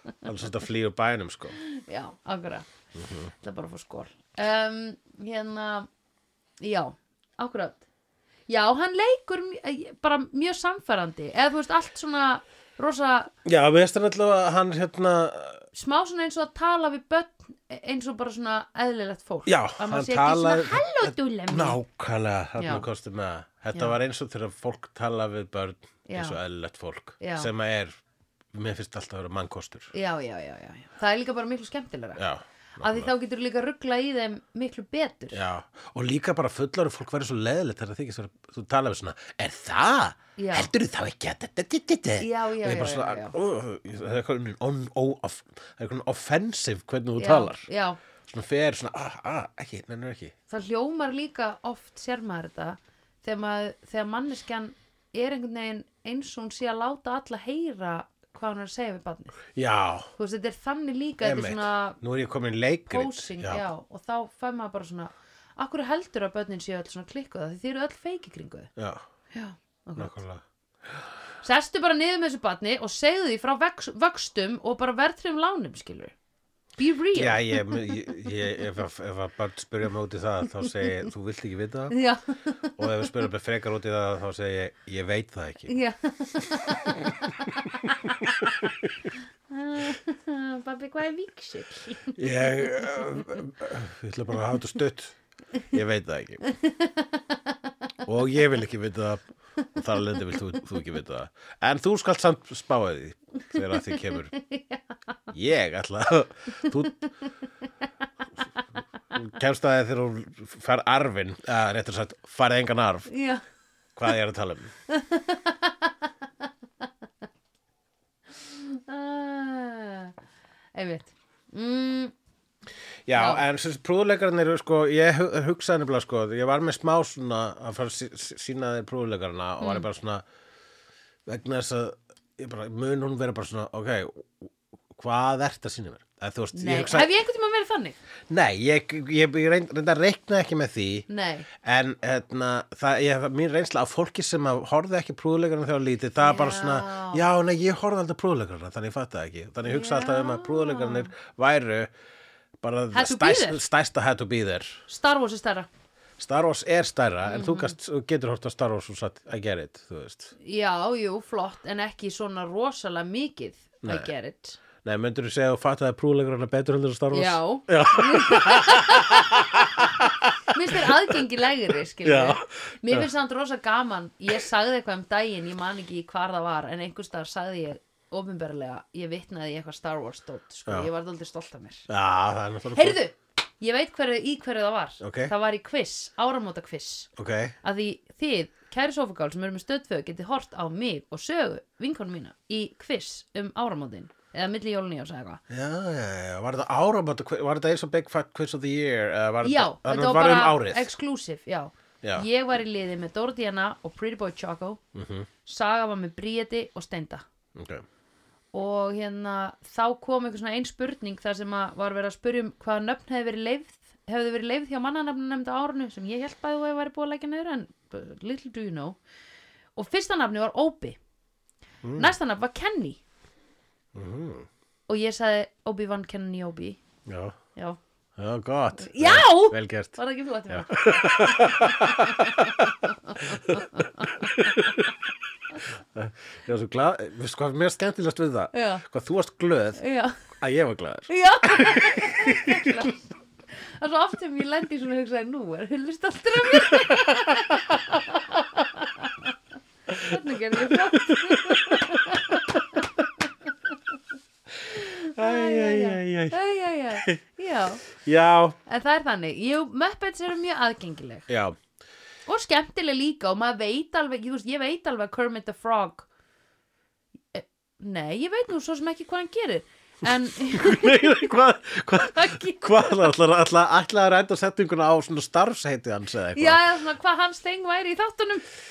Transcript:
Alls þetta flýur bænum sko Já, akkurat Það er bara að fá skól um, Hérna, já, akkurat Já, hann leikur mj- eh, bara mjög samfærandi Eða þú veist, allt svona rosa Já, við veist hann alltaf að hann hérna smá svona eins og að tala við börn e, eins og bara svona eðlilegt fólk Já, að hann maður sé ekki talar- svona halló dúlemi Nákvæmlega, þarna Já. kosti með það. Þetta Já. var eins og þegar fólk tala við börn Já. eins og eðlilegt fólk Já. sem að er, mér finnst alltaf að vera mannkostur já, já, já, já, já, það er líka bara miklu skemmtilegra Já, að því þá getur líka ruggla í þeim miklu betur Já, og líka bara fullar fólk verður svo leðilegt þegar það þykist vera, þú tala við svona, er það? Já. Heldur þú þá ekki að þetta, þetta, þetta? Já, já, og ég bara já, svona, já, já. "Ó, Það er eitthvað on, ó, off, það er eitthvað offensive hvernig þú já, talar. já, Svona fer, svona, ah, ah, ekki, nennir ekki. það hljómar líka oft sér maður þetta þegar, maður, þegar manneskjan er einhvern veginn eins og hún sé að láta alla heyra hvað hún er að segja við barnið Já, þú veist, þetta er þannig líka, þetta er einmitt. svona Nú er ég komin í leikrit. posing, já. og þá fær maður bara svona akkur heldur að börnin séu öll svona klikkuða því þið eru öll feiki kringu þau Já, já, okkur. nákvæmlega. sestu bara niður með þessu batni og segðu því frá vex, vöxtum og bara verðtrum lánum skilur be real Já, ég, ég, ég, ef, að- ef að barn spyrja mig út í það, þá segi ég, þú vilt ekki vita það. já, Og ef að spyrja mig frekar út í það, þá segi ég, ég veit það ekki. já. Babi, hvað er víksill? Ég, uh, ég ætla bara að hafa þetta stutt. Ég veit það ekki. Og ég vil ekki vita það. Og þar alveg vilt þú, þú ekki vita það. En þú skalt samt spáði því þegar að því kemur. Ég ætla að þú Þú kemst að þið þegar hún fær arfin að réttur sagt farið engan arf Já, hvað ég er að tala um uh, einmitt mm, Já, Já. en sem prúðleikarinn eru sko, ég hu- hugsaði nefnilega sko ég var með smá svona að fara að sí- sí- sína þeir prúðleikarina og var ég bara svona vegna þess að ég bara, mun hún vera bara svona ok, hvað ert að sína mér? Eða, þú veist, Nei, ég hugsaði, hef ég einhvern tímann verið þannig? nei, ég, ég, ég reynd, reynda að reikna ekki með því Nei, En hérna, það, ég, mín reynsla af fólki sem að horfði ekki prúðleikarna þegar lítið, það er bara Já. svona, já, nei, ég horfði aldrei prúðleikarna, þannig ég fatta ekki. Þannig ég hugsa alltaf um að Já. prúðleikarnir væru bara Had to be there. stærsta had to be there. Star Wars er stærra Star Wars er stærra, en Mhm. þú gast, þú getur hort á Star Wars og satt að gera þetta, þú veist. Já, jú, flott, en ekki svona rosalega mikið I Nei. get it Nei, myndur þú segja að þú fattaði prúðleikarna betur heldur en Star Wars? Já, Já. mér finnst þér aðgengi lægri, Já. skilur Mér finnst samt rosa gaman Ég sagði eitthvað um daginn, ég man ekki hvar það var En einhvers staðar sagði ég ofinberlega Ég vitnaði í eitthvað Star Wars stótt sko. Já. Ég var dálítið stolt af mér Já, það er náttúrulega... Heyrðu, ég veit hverju, í hverju það var Ok. Það var í quiz, áramóta quiz Ok, Að því þið, kæri sofagál sem eru með stöðföð Getið hort á mig og sögu vinkonu mína Í quiz um áramótin Eða milli jólun í ás eða eitthvað já, já, já, var þetta áramönda, var þetta eins og Big Fat Quiz of the Year? eða Var Já, þetta, þannig þetta var var um bara árið? exclusive, já. Já. Ég var í liði með Dóra Diana og Pretty Boy Choco Mhm. Saga var með Bríeti og Steinda Ok. og hérna þá kom einhver svona ein spurning þar sem að var verið að spyrja um hvaða nöfn hefði verið leifð hefði verið leifð hjá mannanöfnum nefnda árunu sem ég held bæði og ég væri búið að leggja neyður en uh, little do you know og fyrsta nafni var Obi Mm. næsta nafn var Kenny Mhm. og ég sagði Obi-Wan Kenny Obi Já, já, já, gott. Já! Vel, vel gert. var það ekki flott? Já. Ég var svo glað, veistu hvað er mér skemmtilegast við það? Já. Hvað þú varst glöð já. að ég var glöður. Já Það er svo oft sem ég lendi í svona hugsaði nú er hullist aldrei að mér Þannig gerði ég flott Æ, æ, æ, æ. Æ, já, já, já Já, En það er þannig, ég, Muppets eru mjög aðgengileg já, og skemmtileg líka og maður veit alveg, ég, veist, ég veit alveg að Kermit the Frog Eh, Nei, ég veit nú svo sem ekki hvað hann gerir en Nei, nei, hvað, hvað, Ekki. hvað ætlar, ætlar, ætlar að reynda settinguna á svona starfsheitið hans já, eða eitthvað? eða svona, hvað hans þeng væri í þáttunum